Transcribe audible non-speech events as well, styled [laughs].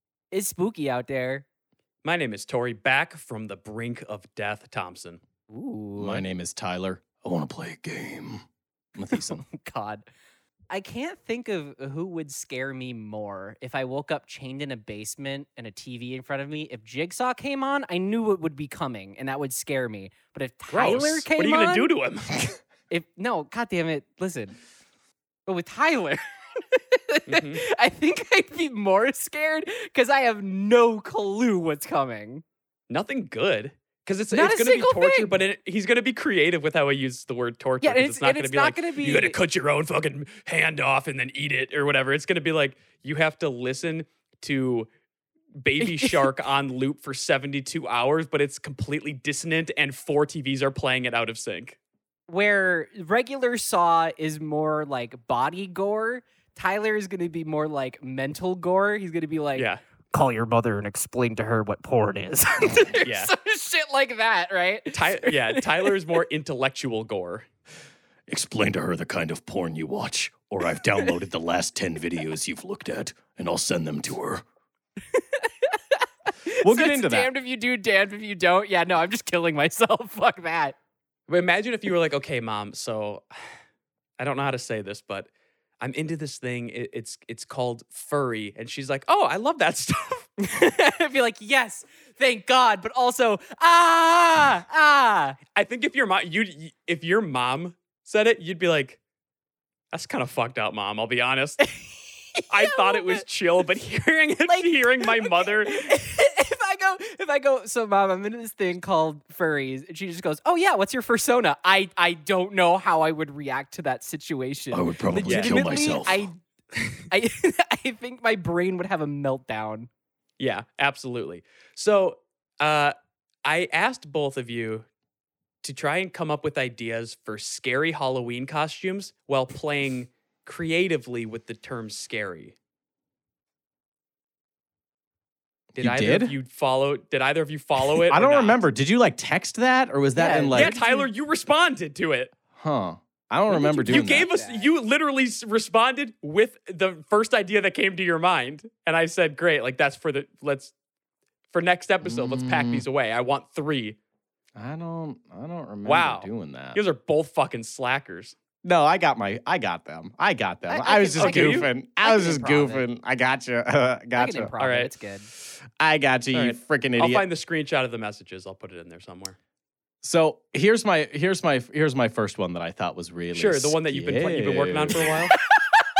it's spooky out there. My name is Tori, back from the brink of death, Thompson. Ooh. [laughs] My name is Tyler. I want to play a game. Matheson. God. I can't think of who would scare me more if I woke up chained in a basement and a TV in front of me. If Jigsaw came on, I knew it would be coming and that would scare me. But if Tyler Gross. came What are you on, gonna do to him? [laughs] if no, god damn it, listen. But with Tyler, Mm-hmm. Mhm. [laughs] I think I'd be more scared because I have no clue what's coming. Nothing good. Because it's, Not it's a going to be single torture, thing. but it, he's going to be creative with how he uses the word torture. Yeah, and 'cause it's, not and going to it's be not like, gonna be you got to cut your own fucking hand off and then eat it or whatever. It's going to be like, you have to listen to [laughs] Baby Shark on loop for 72 hours, but it's completely dissonant and four TVs are playing it out of sync. where regular Saw is more like body gore. Tyler is going to be more like mental gore. He's going to be like, [laughs] yeah. call your mother and explain to her what porn is. [laughs] Yeah. Some shit like that, right? [laughs] Ty- yeah. Tyler is more intellectual gore. [laughs] Explain to her the kind of porn you watch, or I've downloaded the last 10 videos you've looked at, and I'll send them to her. We'll So get it's into that. Damned if you do, damned if you don't. Yeah, no, I'm just killing myself. [laughs] Fuck that. But imagine if you were like, okay, mom, so [sighs] I don't know how to say this, but I'm into this thing. It, it's it's called furry, and she's like, oh, I love that [laughs] stuff. I'd [laughs] be like, yes, thank God, but also, ah, ah. I think if your mom, you if your mom said it, you'd be like, that's kind of fucked up, mom. I'll [laughs] be honest. [laughs] I Yeah, a thought it little was bit. chill, but [laughs] hearing it, Like, hearing my mother, [laughs] if I go, if I go, so mom, I'm into this thing called furries, and she just goes, "Oh yeah, what's your fursona?" I I don't know how I would react to that situation. Oh, I would probably kill kill Legitimately, myself. I, I, [laughs] I think my brain would have a meltdown. yeah, absolutely. So, uh, I asked both of you to try and come up with ideas for scary Halloween costumes while playing creatively with the term scary. Did You either did? of you follow? Did either of you [laughs] follow it? I or don't not? remember. Did you like text that, or was that Yeah, in yeah, like, Tyler, you responded to it. huh? I don't remember you- doing You that. gave us. Yeah. You literally s- responded with the first idea that came to your mind, and I said, "Great, like that's for the let's for next episode. Let's pack Mm. these away. I want three. I don't. I don't remember Wow. doing that. You guys are both fucking slackers. No, I got my. I got them. I got them. I- I, I was can- just okay, you- goofing. I I, was can just improv it. goofing. I got [laughs] you. Uh, I got can you. improv All it. right. It's good. I got you. All You right. freaking I'll idiot. find the screenshot of the messages. I'll put it in there somewhere. So here's my here's my here's my first one that I thought was really sure, the one that you've been pla- you've been working on for a scary. while.